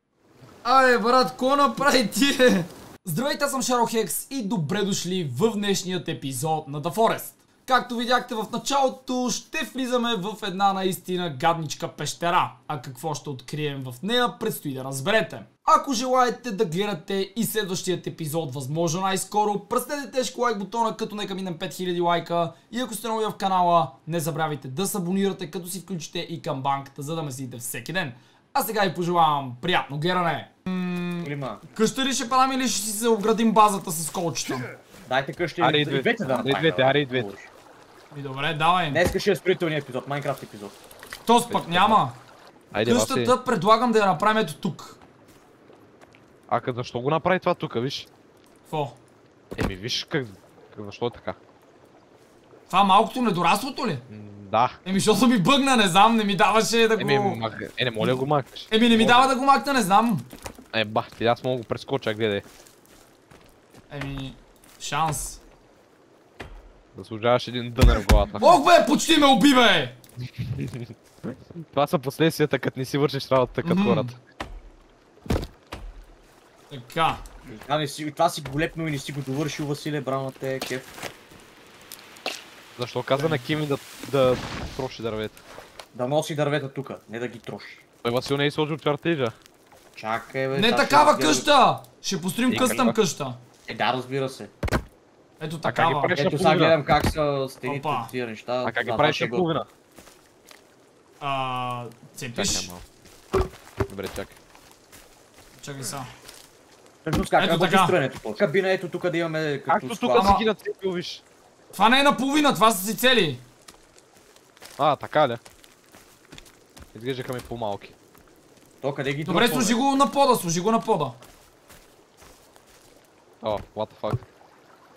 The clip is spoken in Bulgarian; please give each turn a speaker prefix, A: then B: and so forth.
A: Абе, брат, какво направи ти? Здравейте, аз съм Шаро Хекс и добре дошли в днешният епизод на The Forest. Както видяхте в началото, ще влизаме в една наистина гадничка пещера. А какво ще открием в нея, предстои да разберете. Ако желаете да гледате и следващият епизод възможно най-скоро, пръснете тежко лайк бутона, като нека минем 5000 лайка. И ако сте нови в канала, не забравяйте да се абонирате, като си включите и камбанката, за да ме следите всеки ден. А сега ви пожелавам приятно гледане.
B: Клима.
A: Къща ли ще правим или ще си се оградим базата с колчета?
B: Дайте къщи
C: Аре, и
B: и
C: двете.
B: да
C: Аре, и
B: направим.
C: двете, аре, и двете.
A: И добре, давай.
B: Днес ще е строителния епизод, Майнкрафт епизод.
A: Тост пък няма.
C: Айде, Васи.
A: Къщата предлагам да я направим ето тук.
C: А къде, защо го направи това тук, виж?
A: Какво?
C: Еми, виж как... как- Защо е така?
A: Това малкото недораслото ли?
C: Да.
A: Еми, защото ми бъгна, не знам, не ми даваше да го...
C: Еми, мах... е, не моля да го макнеш.
A: Еми, не ми дава да го макна, не знам.
C: Е, бах ти, аз мога да го прескоча, гледай.
A: Еми, шанс.
C: Заслужаваш един дънер в главата.
A: Бог бе, почти ме уби бе!
C: Това са последствията, като не си вършиш работата като хората.
A: Така.
B: Си, това си го лепнал и не си го довършил, Василе, браво на те, кеф.
C: Защо каза на Кими да, да троши дървета?
B: Да носи дървета тука, не да ги троши.
C: Той Васил не е сложил чертежа.
B: Чакай, бе.
A: Не такава къща! Ще построим
C: И
A: къстъм къща.
B: Е, да, разбира се.
A: Ето
C: А как ги
A: такава.
C: правиш? Ще
B: Ето сега гледам как са стените
A: Опа.
B: от тия неща.
C: А как ги правиш
B: ще
C: половина?
A: А, цепиш?
C: Добре, чакай.
A: Чакай сега.
B: Всъщност как
A: Ето
B: работи
A: така.
B: строенето по? Кабина ето тук да имаме като
C: Както тук си ги нацепил, виж.
A: Това не е наполовина, това са си цели.
C: А, така ли? Изглеждаха ми по-малки.
B: То къде ги
A: Добре, служи го на пода, служи го на пода.
C: О, what the fuck.